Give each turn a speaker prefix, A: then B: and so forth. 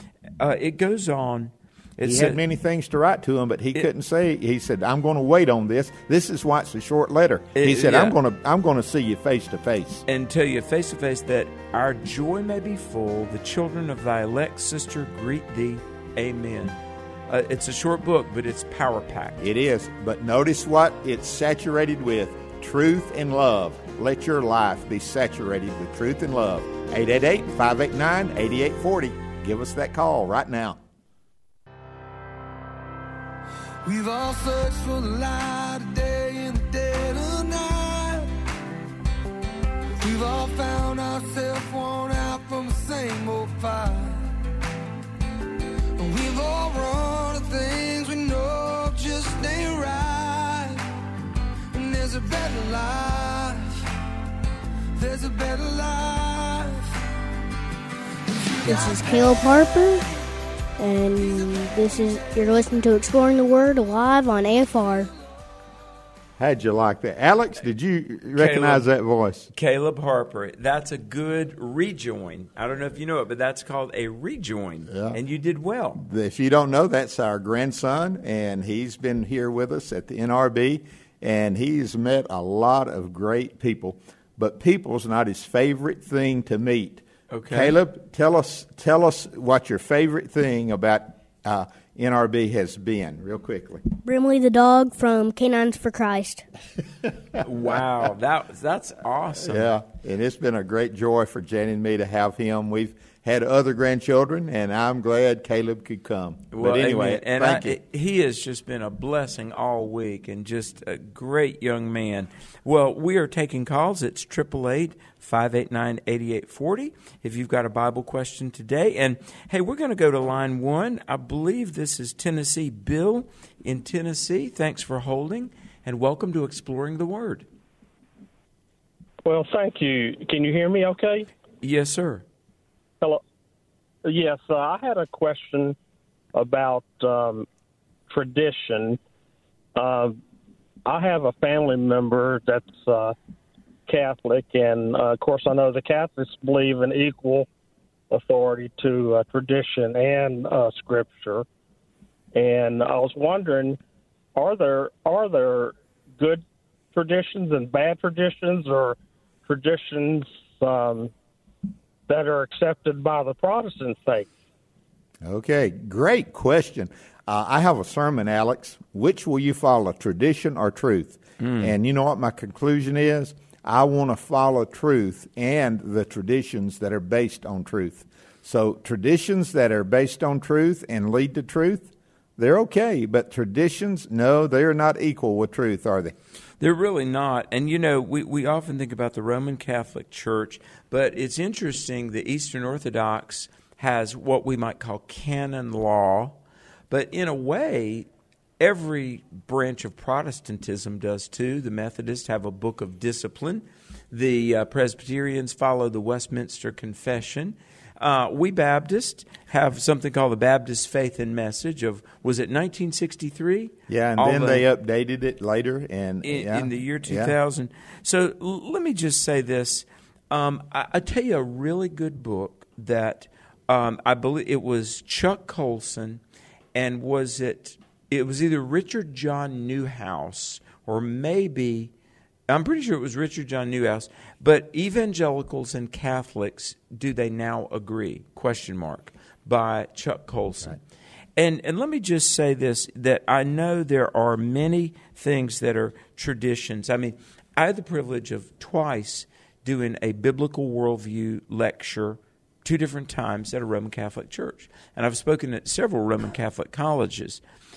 A: Uh, it goes on. It
B: He
A: said-
B: had many things to write to him, but he couldn't say. He said, "I'm going to wait on this. This is why it's a short letter." he said,
A: yeah.
B: "I'm going to I'm going to see you face to face."
A: and tell you face to face that our joy may be full. The children of thy elect sister greet thee. Amen. Uh, it's a short book, but it's power packed.
B: It is. But notice what it's saturated with truth and love. Let your life be saturated with truth and love. 888 589 8840. Give us that call right now.
C: We've all searched for the light of day in the dead of night. We've all found ourselves worn out from the same old fight. And we've all run to things we know just ain't right. And there's a better life. There's a better life.
D: This is Caleb Harper, and this is you're listening to Exploring the Word live on AFR.
B: How'd you like that? Alex, did you recognize
A: Caleb.
B: that voice?
A: Caleb Harper. That's a good rejoin. I don't know if you know it, but that's called a rejoin.
B: Yeah.
A: And you did well.
B: If you don't know, that's our grandson, and he's been here with us at the NRB, and he's met a lot of great people. But people's not his favorite thing to meet.
A: Okay.
B: Caleb, tell us tell us what your favorite thing about uh, NRB has been, real quickly.
D: Brimley the dog from Canines for Christ.
A: Wow, that that's awesome.
B: Yeah, and it's been a great joy for Jenny and me to have him. We've had other grandchildren, and I'm glad Caleb could come.
A: Well,
B: but anyway,
A: amen. and
B: thank
A: I,
B: you.
A: he has just been a blessing all week, and just a great young man. Well, we are taking calls. It's triple eight five eight nine eighty eight forty. If you've got a Bible question today, and hey, we're going to go to line one. I believe this is Tennessee Bill in Tennessee. Thanks for holding, and welcome to Exploring the Word.
E: Well, thank you. Can you hear me okay?
A: Yes, sir.
E: Hello. Yes, uh, I had a question about um, tradition. Uh, I have a family member that's uh, Catholic, and uh, of course, I know the Catholics believe in equal authority to uh, tradition and uh, Scripture. And I was wondering, are there are there good traditions and bad traditions, or traditions um, that are accepted by the Protestant faith?
B: Okay, great question. Uh, I have a sermon, Alex. Which will you follow, tradition or truth? And you know what my conclusion is? I want to follow truth and the traditions that are based on truth. So, traditions that are based on truth and lead to truth, they're okay. But traditions, no, they're not equal with truth, are they?
A: They're really not. And you know, we, we often think about the Roman Catholic Church, but it's interesting the Eastern Orthodox has what we might call canon law, but in a way, every branch of Protestantism does too. The Methodists have a book of discipline. The uh, Presbyterians follow the Westminster Confession. Uh, we Baptists have something called the Baptist Faith and Message of was it 1963?
B: Yeah, and
A: All
B: then
A: the-
B: they updated it later, and
A: in,
B: yeah,
A: in the year
B: yeah.
A: 2000. So l- let me just say this. Um, I, I tell you a really good book that um, I believe it was Chuck Colson, and was it? It was either Richard John Neuhaus or maybe I'm pretty sure it was Richard John Neuhaus. But evangelicals and Catholics, do they now agree? Question mark by Chuck Colson. And and let me just say this that I know there are many things that are traditions. I mean, I had the privilege of twice doing a biblical worldview lecture two different times at a Roman Catholic church. And I've spoken at several Roman Catholic colleges.